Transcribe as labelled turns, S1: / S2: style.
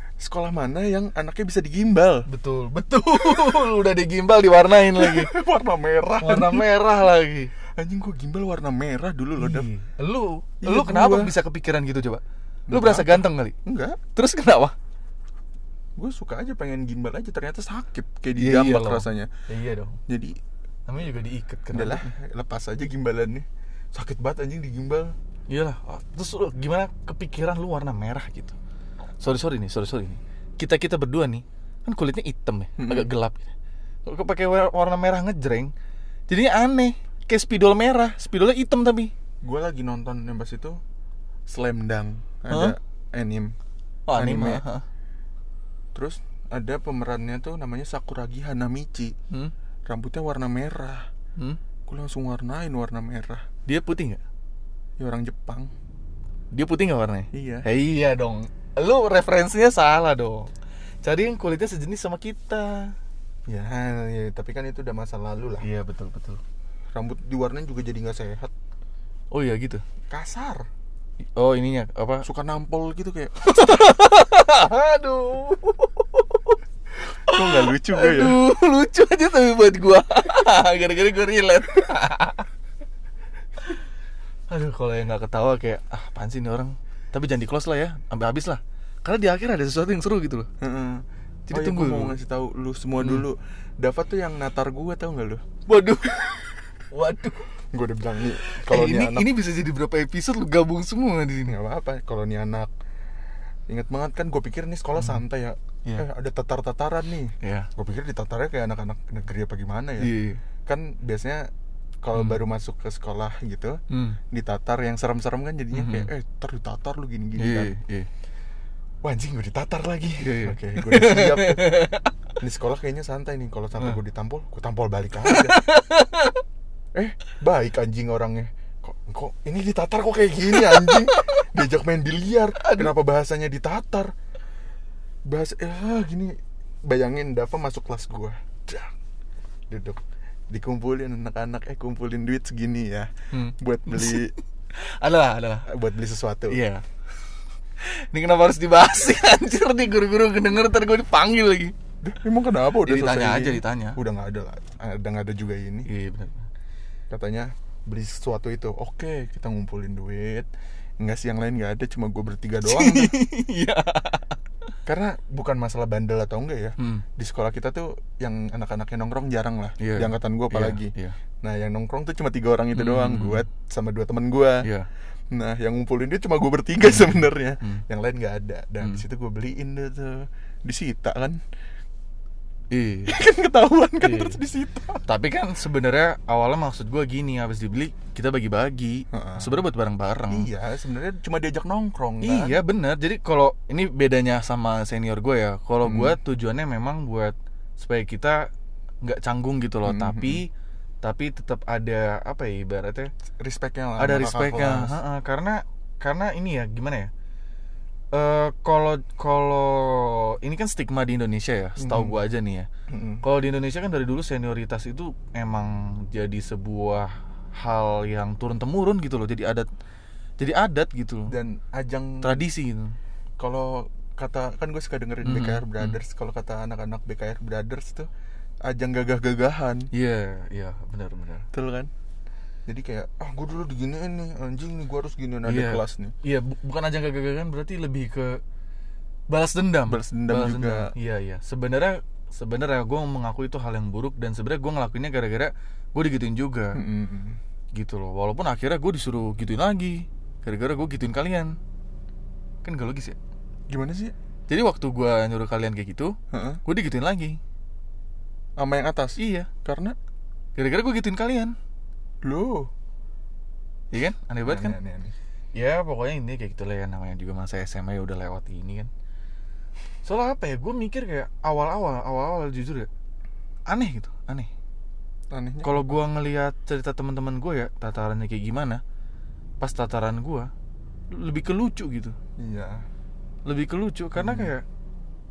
S1: sekolah mana yang anaknya bisa digimbal
S2: Betul, betul. Udah digimbal diwarnain lagi.
S1: warna merah
S2: Warna merah lagi.
S1: Anjing gue gimbal warna merah dulu loh
S2: Ih, Lu,
S1: Iya,
S2: lu kenapa
S1: gua.
S2: bisa kepikiran gitu coba? Lu berasa ganteng kali?
S1: enggak
S2: Terus kenapa?
S1: gue suka aja pengen gimbal aja ternyata sakit kayak
S2: Iya,
S1: dijambak
S2: iya loh.
S1: rasanya
S2: Ya, iya dong.
S1: jadi
S2: Namanya juga diikat kan.
S1: udahlah lepas aja gimbalannya sakit banget anjing digimbal
S2: Iyalah. Ah, Terus lu gimana kepikiran lu warna merah gitu? Sorry sorry nih, sorry sorry nih. Kita kita berdua nih kan kulitnya hitam ya,
S1: Mm-mm.
S2: agak gelap. Gitu. Kalau pakai war- warna merah ngejreng, jadinya aneh. Kayak spidol merah, spidolnya hitam tapi.
S1: gue lagi nonton yang pas itu Slam Dunk ada anime
S2: Oh, anime.
S1: Anime.
S2: Hah?
S1: terus ada pemerannya tuh namanya Sakuragi Hanamichi
S2: Hmm?
S1: rambutnya warna merah
S2: Hmm?
S1: gue langsung warnain warna merah
S2: Dia putih nggak?
S1: ya orang Jepang
S2: Dia putih nggak warnanya?
S1: iya
S2: Eh, iya dong. Lu referensinya salah dong. Cari yang kulitnya sejenis sama kita.
S1: ya, ya tapi kan itu udah masa lalu lah
S2: Iya betul betul.
S1: Rambut diwarnain juga jadi nggak sehat
S2: Oh iya gitu.
S1: kasar
S2: Oh ininya apa?
S1: suka nampol gitu kayak
S2: Aduh.
S1: kok nggak lucu gue ya
S2: Aduh, lucu aja tapi buat gua. Gara-gara gua relate. Aduh, kalau yang nggak ketawa kayak ah, apaan sih ini orang? Tapi jangan di close lah ya, sampai habis lah. Karena di akhir ada sesuatu yang seru gitu loh.
S1: Heeh.
S2: Jadi
S1: oh, iya,
S2: tunggu
S1: gua mau ngasih tahu lu semua
S2: Hmm.
S1: dulu Dava tuh yang natar gue tau nggak lu
S2: Waduh. Waduh.
S1: gue udah bilang nih
S2: Kalau
S1: kalau
S2: ini
S1: anak
S2: ini bisa jadi berapa episode lu gabung semua di sini.
S1: apa-apa kalau nih anak inget banget kan gue pikir nih sekolah santai ya
S2: Iya.
S1: eh ada tatar-tataran nih
S2: Ya.
S1: gue pikir ditatarnya kayak anak-anak negeri apa gimana ya
S2: Iya.
S1: kan biasanya kalau
S2: Hmm.
S1: baru masuk ke sekolah gitu
S2: Hmm.
S1: ditatar yang serem-serem kan jadinya
S2: Mhm.
S1: kayak eh ntar ditatar lu gini-gini
S2: Iya,
S1: kan
S2: iya.
S1: wah anjing gue ditatar lagi
S2: Iya, iya.
S1: oke gue udah siap di sekolah kayaknya santai nih kalau sampai gue ditampol gue tampol balik aja eh baik anjing orangnya. Kok kok ini ditatar kok kayak gini anjing? Diajak main biliar kenapa bahasanya ditatar? Bahasa eh gini. Bayangin Dava masuk kelas gua. Duduk. Dikumpulin anak-anak eh kumpulin duit segini ya.
S2: Hmm.
S1: buat beli
S2: Adalah, adalah.
S1: buat beli sesuatu.
S2: Iya. Ini kenapa harus dibahas sih anjir? Nih guru-guru kedenger ntar gue dipanggil lagi.
S1: Dah, emang kenapa udah
S2: Ya, ditanya aja, ditanya.
S1: udah nggak ada lah. Ada nggak ada juga ini.
S2: Iya benar.
S1: Katanya beli sesuatu itu oke kita ngumpulin duit enggak sih yang lain nggak ada cuma gue bertiga doang
S2: Iya.
S1: karena bukan masalah bandel atau enggak ya
S2: Hmm.
S1: di sekolah kita tuh yang anak-anaknya nongkrong jarang lah
S2: Iya.
S1: di angkatan gue apalagi
S2: Iya.
S1: nah yang nongkrong tuh cuma tiga orang itu
S2: Hmm.
S1: doang gue sama dua temen gue
S2: Iya.
S1: nah yang ngumpulin dia cuma gue bertiga sebenarnya
S2: Hmm.
S1: yang lain nggak ada dan
S2: Hmm.
S1: di situ gue beliin deh tuh disita kan
S2: Iya.
S1: kan ketahuan kan
S2: Iya.
S1: terus disita
S2: Tapi kan sebenarnya awalnya maksud gue gini habis dibeli kita bagi-bagi.
S1: Heeh.
S2: Sebenarnya buat bareng-bareng.
S1: iya sebenarnya cuma diajak nongkrong kan
S2: Iya benar. Jadi kalau ini bedanya sama senior gue ya. Kalau
S1: Hmm.
S2: gue tujuannya memang buat supaya kita nggak canggung gitu loh.
S1: Hmm,
S2: Tapi tapi tetap ada apa ya ibaratnya
S1: respectnya lah
S2: ada respectnya karena karena ini ya gimana ya Eh kalau kalau ini kan stigma di Indonesia ya setahu
S1: Mhm.
S2: gua aja nih ya.
S1: Mm-mm.
S2: kalau di Indonesia kan dari dulu senioritas itu emang jadi sebuah hal yang turun temurun gitu loh jadi adat jadi adat gitu loh.
S1: Dan ajang
S2: tradisi gitu.
S1: Kalau kata kan gue suka dengerin
S2: Mhm,
S1: BKR
S2: mhm.
S1: Brothers kalau kata anak-anak BKR Brothers tuh ajang gagah-gagahan.
S2: Iya iya benar benar.
S1: Betul kan jadi kayak ah gue dulu diginiin nih anjing nih gue harus giniin ada
S2: Iya.
S1: kelas nih
S2: Iya, bu- bukan aja gagagan berarti lebih ke balas dendam.
S1: Balas dendam juga.
S2: Iya, iya. Sebenarnya sebenarnya gue mengaku itu hal yang buruk dan sebenarnya gue ngelakuinnya gara-gara gue digituin juga
S1: Mm-mm.
S2: gitu loh. Walaupun akhirnya gue disuruh gituin lagi gara-gara gue gituin kalian. Kan gak logis ya.
S1: gimana sih
S2: Jadi waktu gue nyuruh kalian kayak gitu,
S1: Heeh.
S2: gue digituin lagi.
S1: sama yang atas
S2: Iya,
S1: karena
S2: gara-gara gue gituin kalian.
S1: Lo
S2: Iya kan? Aneh banget kan?
S1: Aneh, aneh, aneh.
S2: Ya pokoknya ini kayak gitu lah ya. Namanya juga masa SMA ya udah lewat ini kan. Soalnya apa ya, gue mikir kayak awal-awal, awal-awal jujur ya Aneh gitu, aneh.
S1: Anehnya
S2: Kalau gue ngelihat cerita teman-teman gue ya, tatarannya kayak gimana Pas tataran gue, lebih ke lucu gitu.
S1: Iya.
S2: Lebih ke lucu, karena
S1: Hmm.
S2: kayak